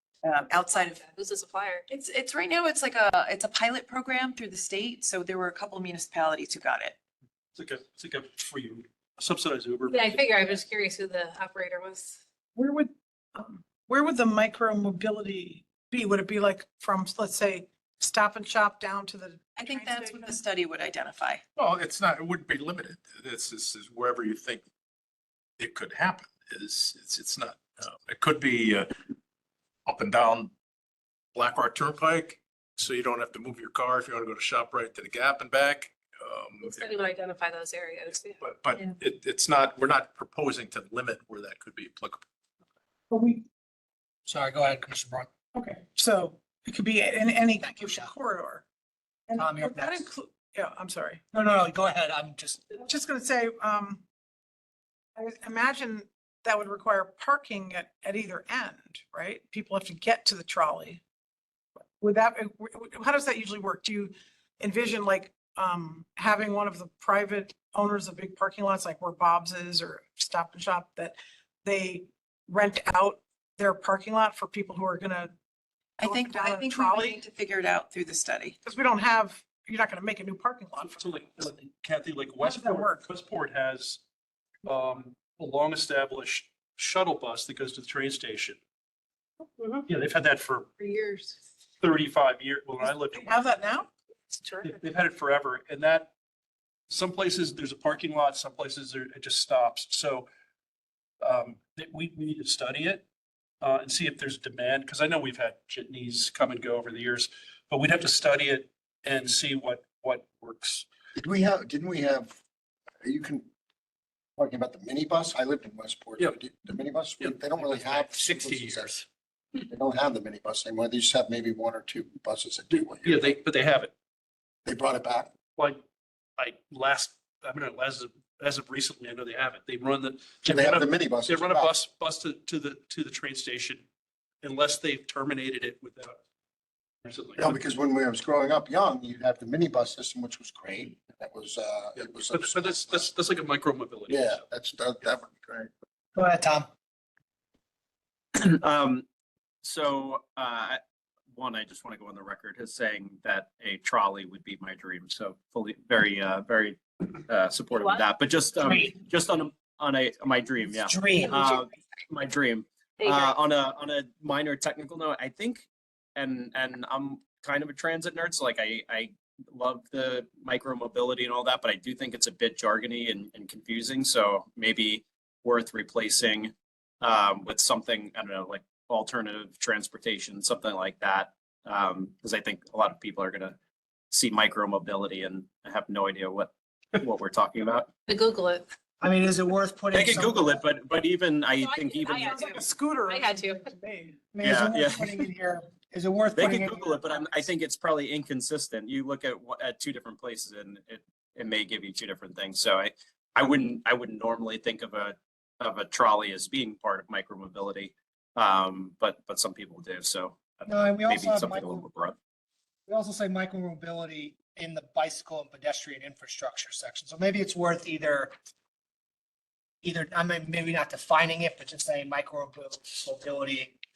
Um, outside of, Who's the supplier? it's, it's right now, it's like a, it's a pilot program through the state. So there were a couple municipalities who got it. It's like a, it's like a free Uber, subsidized Uber. Yeah, I figure, I was just curious who the operator was. Where would, um, where would the micro mobility be? Would it be like from, let's say, Stop and Shop down to the, I think Train that's what the station. study would identify. Well, it's not, it wouldn't be limited. This is is wherever you think it could happen is, it's, it's not, uh, it could be uh, up and down Black Rock Turnpike, so you don't have to move your car if you want to go to ShopRite to the Gap and back. um, Study would identify those areas. yeah. But, but Yeah. it, it's not, we're not proposing to limit where that could be applicable. but we, Sorry, go ahead, Commissioner Braun. okay, so it could be in any Thank you, Michelle. corridor. And Tom, you're would that next. include- Yeah, I'm sorry. No, no, no, go ahead. I'm just, Just gonna say, um, I would imagine that would require parking at, at either end, right? People have to get to the trolley. Would that, uh, how does that usually work? Do you envision like, um, having one of the private owners of big parking lots, like where Bob's is or Stop and Shop, that they rent out their parking lot for people who are gonna, I Go up and think, I down on a think we would trolley? need to figure it out through the study. because we don't have, you're not gonna make a new parking lot. for So like like Kathy, like does that Westport, work? Westport has um, a long-established shuttle bus that goes to the train station. Mhm. Yeah, they've had that for For years. thirty-five years. Well, when I lived Do in you Have that now? It's They- terrific. They've had it forever and that, some places there's a parking lot, some places there- it just stops. So um, that we, we need to study it uh, and see if there's demand, because I know we've had jitneys come and go over the years, but we'd have to study it and see what, what works. Did we have, didn't we have, are you can, talking about the minibus? I lived in Westport. Yeah. Did- The minibus, Yeah. they don't really have. sixty years. They don't have the minibus anymore. They just have maybe one or two buses that do. what you- Yeah, they, but they have it. They brought it back. Like, I last, I mean, as of, as of recently, I know they have it. They run the. They have the So minibus. They run a bus, bus to, to the, to the train station unless they've terminated it without. recently. No, because when we was growing up young, you'd have the minibus system, which was great. That was, uh, Yeah, it was. But but that's, that's, that's like a micro mobility. Yeah, that's, that, that would be great. Go ahead, Tom. Um, so, uh, one, I just want to go on the record as saying that a trolley would be my dream. So fully, very, uh, very, uh, supportive What? of that, but just, um, Dream. just on, a on a, my dream, yeah. Dream. Uh, my dream. They Uh, got- on a on a minor technical note, I think, and and I'm kind of a transit nerd, so like I I love the micro mobility and all that, but I do think it's a bit jargony and, and confusing. So maybe worth replacing um, with something I don't know, like alternative transportation, something like that, because I think a lot of people are gonna see micro mobility and have no idea what what we're talking about. They Google it. I mean, is it worth putting? They can some- Google it, but but even I No, I think did- even I had It's like to. a scooter. or I had to. something me. I mean, is it Yeah, worth yeah. putting in here? Is it worth They putting? can in Google your it, but I'm, I packets? think it's probably inconsistent. You look at, wha- at two different places and it, it may give you two different things. So I, I wouldn't, I wouldn't normally think of a, of a trolley as being part of micromobility. Um, but, but some people do, so I don't No, know, and we maybe also have something a micro- little more broad. We also say micro mobility in the bicycle and pedestrian infrastructure section. So maybe it's worth either either, I mean, maybe not defining it, but just saying micro mobility